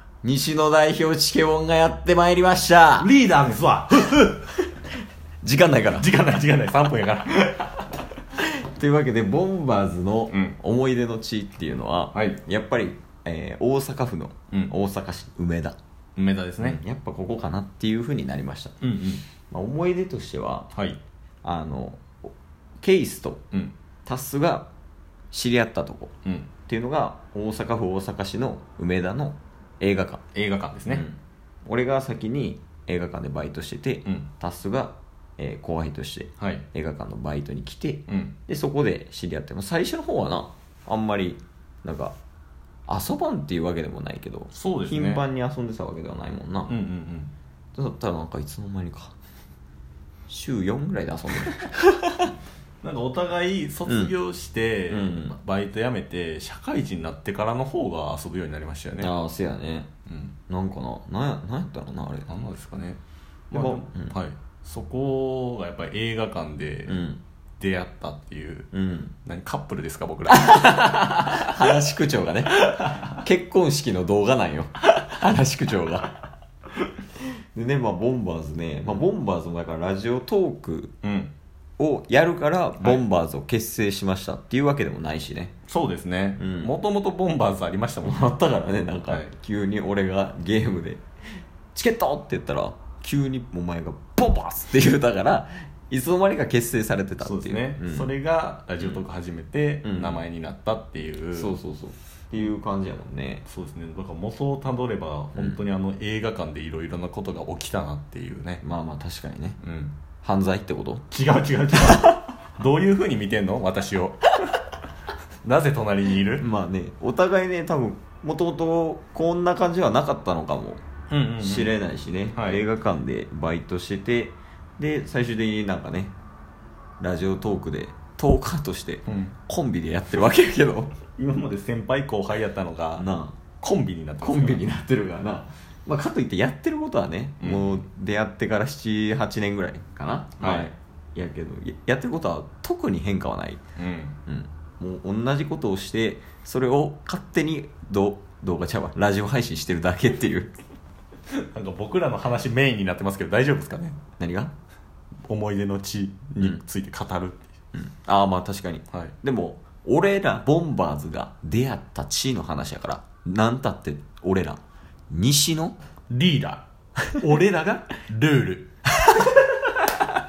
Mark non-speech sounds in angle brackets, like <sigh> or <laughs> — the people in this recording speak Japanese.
西の代表チケボンがやってまいりましたー。リーダーですわ <laughs> 時間ないから。時間ない時間ない3分やからというわけで、ボンバーズのうん思い出の地っていうのは、はいやっぱり、えー大阪府の、うん大阪市梅田、梅田ですねやっぱここかなっていうふうになりました。うんうんまあ、思い出としては、はいあの、ケイスとうんタスが知り合ったとこうんっていうのが、大阪府大阪市の梅田の映画館。映画館ですうねん俺が先に映画館でバイトしてて、うんタスが、えー後輩としてはい映画館のバイトに来て、うんでそこで知り合ってもう最初の方はなあんまりなんか遊ばんっていうわけでもないけどそうですね頻繁に遊んでたわけではないもんな、うんうんうんだったらなんかいつの間にか週4ぐらいで遊んでるなんかお互い卒業して、うんうんバイト辞めて社会人になってからの方が遊ぶようになりましたよ <laughs> ねああせやねうんなんかななんやなんやったのなあれ何なんですかね、でまあもでもうんはいそこがやっぱり映画館でうん出会ったっていう、うん何カップルですか <laughs> 僕ら話区長がね結婚式の動画なんよ話区長がでねまあボンバーズね、まあ、ボンバーズもだからラジオトークうんをやるからボンバーズを結成しましたっていうわけでもないしね、そうですねうんもともとボンバーズありましたもんあったからねなんかはい急に俺がゲームで「チケット!」って言ったら急にお前が「ボンバーズ!」って言うたからいつの間にか結成されてたっていそううですね、んそれがラジオトーク始めてうん名前になったっていう、そうそうそうっていう感じやもんねそうですねだから元をたどれば本当にあの映画館でいろいろなことが起きたなっていうねまあまあ確かにねうん犯罪ってこと違う違う違う <laughs> どういうふうに見てんの私を <laughs> なぜ隣にいる、まあねお互いね多分もともとこんな感じはなかったのかもうんうんうんしれないしね、はい映画館でバイトしててで最終的になんかねラジオトークでトーカーとしてうんコンビでやってるわけやけ <laughs> ど、今まで先輩後輩やったのがなコンビになっあてコますからンビになってるからな、まあ、かといってやってることはね、うんもう出会ってから78年ぐらいかな、はいやけどややってることは特に変化はないうんうん、もう同じことをしてそれを勝手にど動画ちゃうわラジオ配信してるだけっていう <laughs> なんか僕らの話メインになってますけど大丈夫ですかね何が、思い出の地について語るっていうん、ああまあ確かにうはいでも俺らボンバーズが出会った地の話やから何たって俺ら西のリーダー俺らがルール